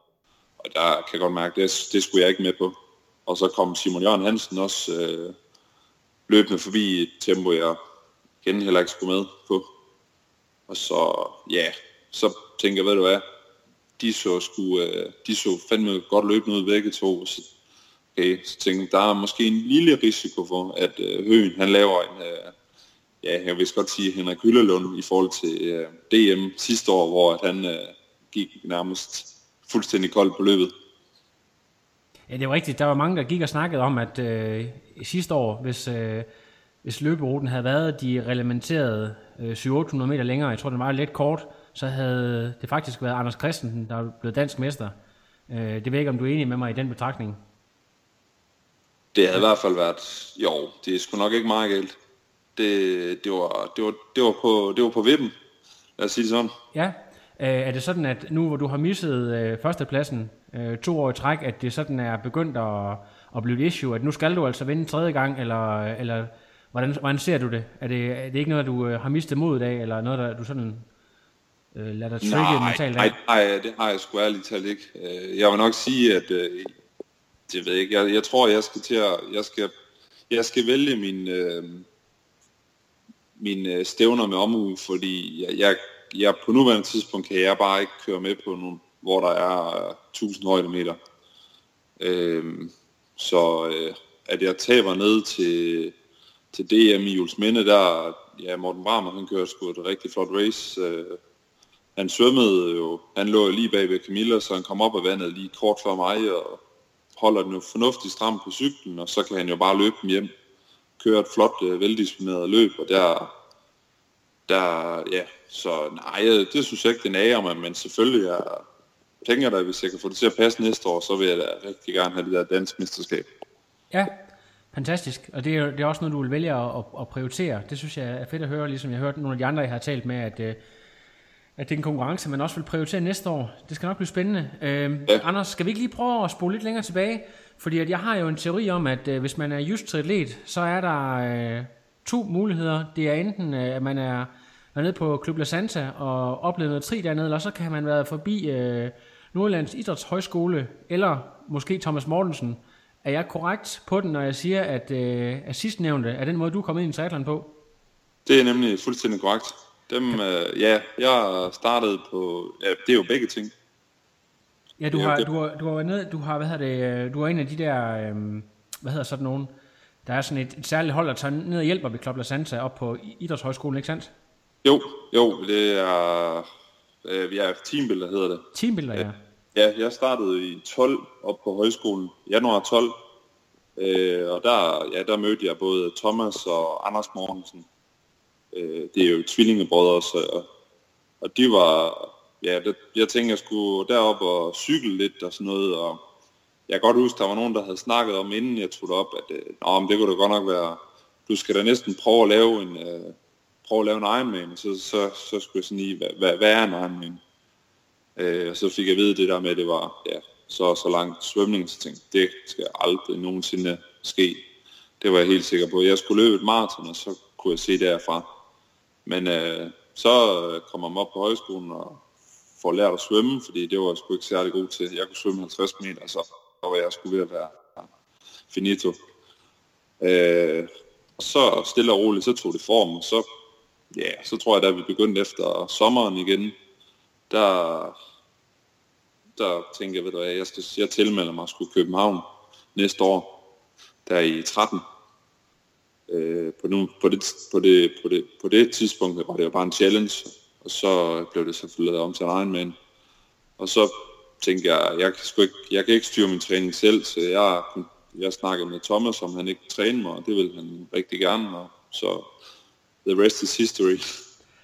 Og der kan jeg godt mærke, det, det skulle jeg ikke med på. Og så kom Simon Jørgen Hansen også øh, løbende forbi i et tempo, jeg igen heller ikke skulle med på. Og så, ja, så tænker jeg, ved du hvad, de så, skulle, øh, de så fandme godt løbende ud begge to, så Okay, så tænkte jeg, der er måske en lille risiko for, at øh, Høen han laver en, øh, ja, jeg vil godt sige Henrik Hyllerlund i forhold til øh, DM sidste år, hvor at han øh, gik nærmest fuldstændig kold på løbet. Ja, det var rigtigt. Der var mange, der gik og snakkede om, at øh, sidste år, hvis, øh, hvis løberuten havde været de reglementerede øh, 700-800 meter længere, jeg tror, den var lidt kort, så havde det faktisk været Anders Christensen, der blev dansk mester. Øh, det ved jeg ikke, om du er enig med mig i den betragtning. Det havde i hvert fald været, jo, det er sgu nok ikke meget galt. Det, det, var, det, var, det, var på, det var på vippen, lad os sige det sådan. Ja, øh, er det sådan, at nu hvor du har misset øh, førstepladsen øh, to år i træk, at det sådan er begyndt at, at blive et issue, at nu skal du altså vinde tredje gang, eller, eller hvordan, hvordan ser du det? Er det, er det ikke noget, du øh, har mistet modet af, eller noget, der du sådan øh, lader dig trigge Nej, mentalt af? nej, nej, det har jeg sgu ærligt talt ikke. Øh, Jeg vil nok sige, at øh, det ved jeg ikke. Jeg, jeg tror, jeg skal til at, jeg skal, jeg skal vælge min, øh, mine øh, stævner med omhu, fordi jeg, jeg, jeg, på nuværende tidspunkt kan jeg bare ikke køre med på nogen, hvor der er øh, 1000 højdemeter. Øh, så øh, at jeg taber ned til, til DM i Julesminde, der, ja, Morten Bramer, han kører sgu et rigtig flot race. Øh, han svømmede jo, han lå jo lige bag ved Camilla, så han kom op af vandet lige kort før mig, og holder den jo fornuftigt stram på cyklen, og så kan han jo bare løbe dem hjem. Køre et flot, øh, veldisciplineret løb, og der, der, ja, så nej, øh, det synes jeg ikke, den nager mig, men selvfølgelig jeg tænker da, hvis jeg kan få det til at passe næste år, så vil jeg da rigtig gerne have det der dansk mesterskab. Ja, fantastisk. Og det er, det er også noget, du vil vælge at, at, prioritere. Det synes jeg er fedt at høre, ligesom jeg hørte nogle af de andre, jeg har talt med, at, øh, at det er en konkurrence, man også vil prioritere næste år. Det skal nok blive spændende. Øh, ja. Anders, skal vi ikke lige prøve at spole lidt længere tilbage? Fordi at jeg har jo en teori om, at øh, hvis man er just triatlet, så er der øh, to muligheder. Det er enten, øh, at man er, er nede på Club La Santa og oplevet noget tri dernede, eller så kan man være forbi øh, Nordlands Idrætshøjskole, eller måske Thomas Mortensen. Er jeg korrekt på den, når jeg siger, at, øh, at sidstnævnte er den måde, du er kommet ind i triathlon på? Det er nemlig fuldstændig korrekt. Dem, øh, ja, jeg startede på, ja, det er jo begge ting. Ja, du har, du har, du har nede, du har, hvad hedder det, øh, du har en af de der, øh, hvad hedder sådan nogen, der er sådan et, et særligt hold, der tager ned og hjælper ved Club La Santa op på Idrætshøjskolen, ikke sandt? Jo, jo, det er, øh, vi er teambuilder, hedder det. Teambuilder, ja. Ja, jeg startede i 12 op på højskolen, januar 12, øh, og der, ja, der mødte jeg både Thomas og Anders Mortensen. Øh, det er jo tvillingebrødre, så, og og de var, ja, det, jeg tænkte, jeg skulle derop og cykle lidt og sådan noget, og jeg kan godt huske, der var nogen, der havde snakket om, inden jeg tog det op, at øh, Nå, men det kunne da godt nok være, du skal da næsten prøve at lave en, øh, prøve at lave en Ironman, så, så, så skulle jeg sådan lige, hvad, hvad, hvad er en Ironman? Øh, og så fik jeg at vide det der med, at det var ja, så så langt svømning, så tænkte det skal aldrig nogensinde ske. Det var jeg helt sikker på. Jeg skulle løbe et maraton, og så kunne jeg se derfra. Men øh, så øh, kommer man op på højskolen og får lært at svømme, fordi det var jeg sgu ikke særlig god til. Jeg kunne svømme 50 meter, så var jeg skulle ved at være finito. Øh, så stille og roligt, så tog det form, og så, ja, så tror jeg, da vi begyndte efter sommeren igen, der, der tænkte jeg, ved du hvad, jeg, skal, jeg tilmelder mig at skulle København næste år, der i 13. Øh, på, nu, på, det, på, det, på, det, på det tidspunkt var det jo bare en challenge, og så blev det selvfølgelig om til Ironman. Og så tænkte jeg, jeg kan, sgu ikke, jeg kan ikke styre min træning selv, så jeg, jeg snakkede med Thomas, om han ikke træne mig, og det ville han rigtig gerne, og så the rest is history.